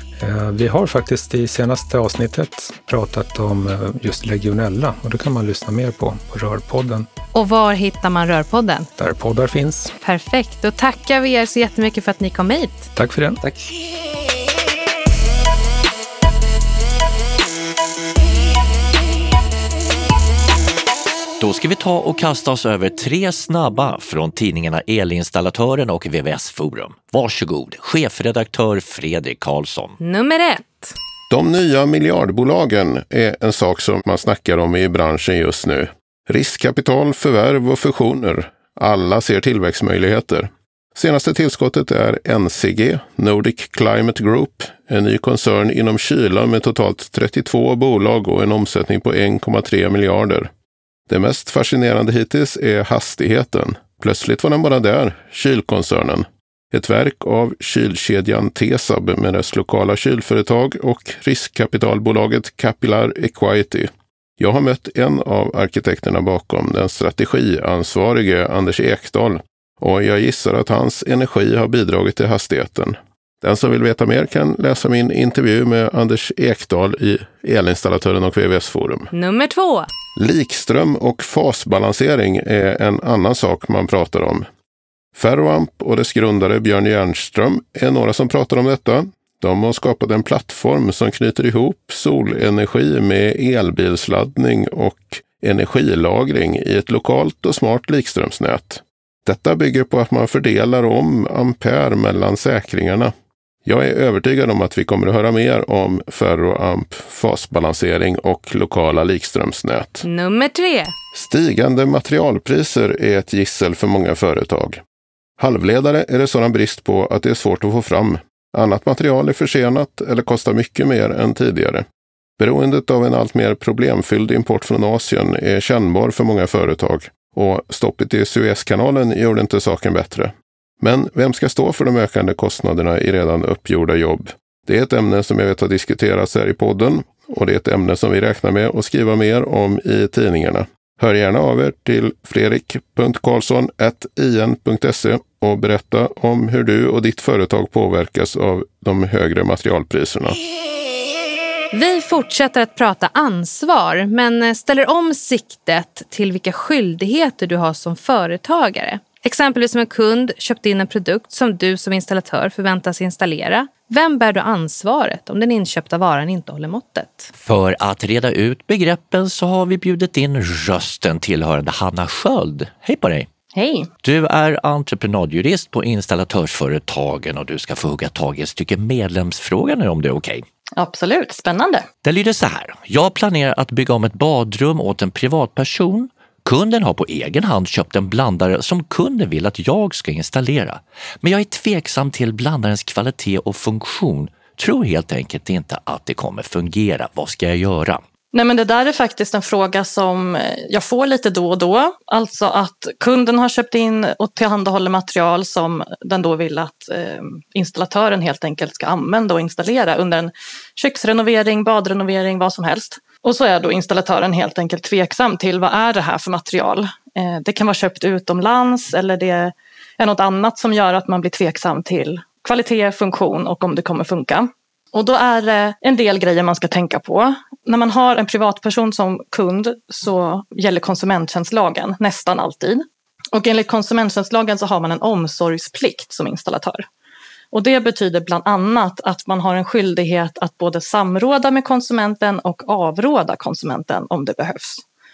Eh, vi har faktiskt i senaste avsnittet pratat om eh, just legionella och det kan man lyssna mer på på Rörpodden. Och var hittar man Rörpodden? Där poddar finns. Perfekt, då tackar vi er så jättemycket för att ni kom hit. Tack för det. Tack. Då ska vi ta och kasta oss över tre snabba från tidningarna Elinstallatören och VVS Forum. Varsågod, chefredaktör Fredrik Karlsson. Nummer ett. De nya miljardbolagen är en sak som man snackar om i branschen just nu. Riskkapital, förvärv och fusioner. Alla ser tillväxtmöjligheter. Senaste tillskottet är NCG, Nordic Climate Group, en ny koncern inom kyla med totalt 32 bolag och en omsättning på 1,3 miljarder. Det mest fascinerande hittills är hastigheten. Plötsligt var den bara där, kylkoncernen. Ett verk av kylkedjan Tesab med dess lokala kylföretag och riskkapitalbolaget Capillar Equity. Jag har mött en av arkitekterna bakom, den strategiansvarige Anders Ekdahl, och jag gissar att hans energi har bidragit till hastigheten. Den som vill veta mer kan läsa min intervju med Anders Ekdahl i Elinstallatören och VVS Forum. Nummer två. Likström och fasbalansering är en annan sak man pratar om. Ferroamp och dess grundare Björn Jernström är några som pratar om detta. De har skapat en plattform som knyter ihop solenergi med elbilsladdning och energilagring i ett lokalt och smart likströmsnät. Detta bygger på att man fördelar om ampere mellan säkringarna. Jag är övertygad om att vi kommer att höra mer om ferroamp, fasbalansering och lokala likströmsnät. Nummer tre. Stigande materialpriser är ett gissel för många företag. Halvledare är det sådan brist på att det är svårt att få fram. Annat material är försenat eller kostar mycket mer än tidigare. Beroendet av en allt mer problemfylld import från Asien är kännbar för många företag och stoppet i Suezkanalen gjorde inte saken bättre. Men vem ska stå för de ökande kostnaderna i redan uppgjorda jobb? Det är ett ämne som jag vet har diskuterats här i podden och det är ett ämne som vi räknar med att skriva mer om i tidningarna. Hör gärna av er till fredrik.karlsson.in.se och berätta om hur du och ditt företag påverkas av de högre materialpriserna. Vi fortsätter att prata ansvar men ställer om siktet till vilka skyldigheter du har som företagare. Exempelvis om en kund köpt in en produkt som du som installatör förväntas installera. Vem bär då ansvaret om den inköpta varan inte håller måttet? För att reda ut begreppen så har vi bjudit in rösten tillhörande Hanna Sköld. Hej på dig! Hej! Du är entreprenadjurist på installatörsföretagen och du ska få hugga tag i ett stycke medlemsfråga nu om det är okej. Okay. Absolut, spännande. Det lyder så här. Jag planerar att bygga om ett badrum åt en privatperson Kunden har på egen hand köpt en blandare som kunden vill att jag ska installera. Men jag är tveksam till blandarens kvalitet och funktion. Tror helt enkelt inte att det kommer fungera. Vad ska jag göra? Nej, men det där är faktiskt en fråga som jag får lite då och då. Alltså att kunden har köpt in och tillhandahåller material som den då vill att eh, installatören helt enkelt ska använda och installera under en köksrenovering, badrenovering, vad som helst. Och så är då installatören helt enkelt tveksam till vad är det här för material. Eh, det kan vara köpt utomlands eller det är något annat som gör att man blir tveksam till kvalitet, funktion och om det kommer funka. Och då är det en del grejer man ska tänka på. När man har en privatperson som kund så gäller konsumenttjänstlagen nästan alltid. Och enligt konsumenttjänstlagen så har man en omsorgsplikt som installatör. Och det betyder bland annat att man har en skyldighet att både samråda med konsumenten och avråda konsumenten om det behövs.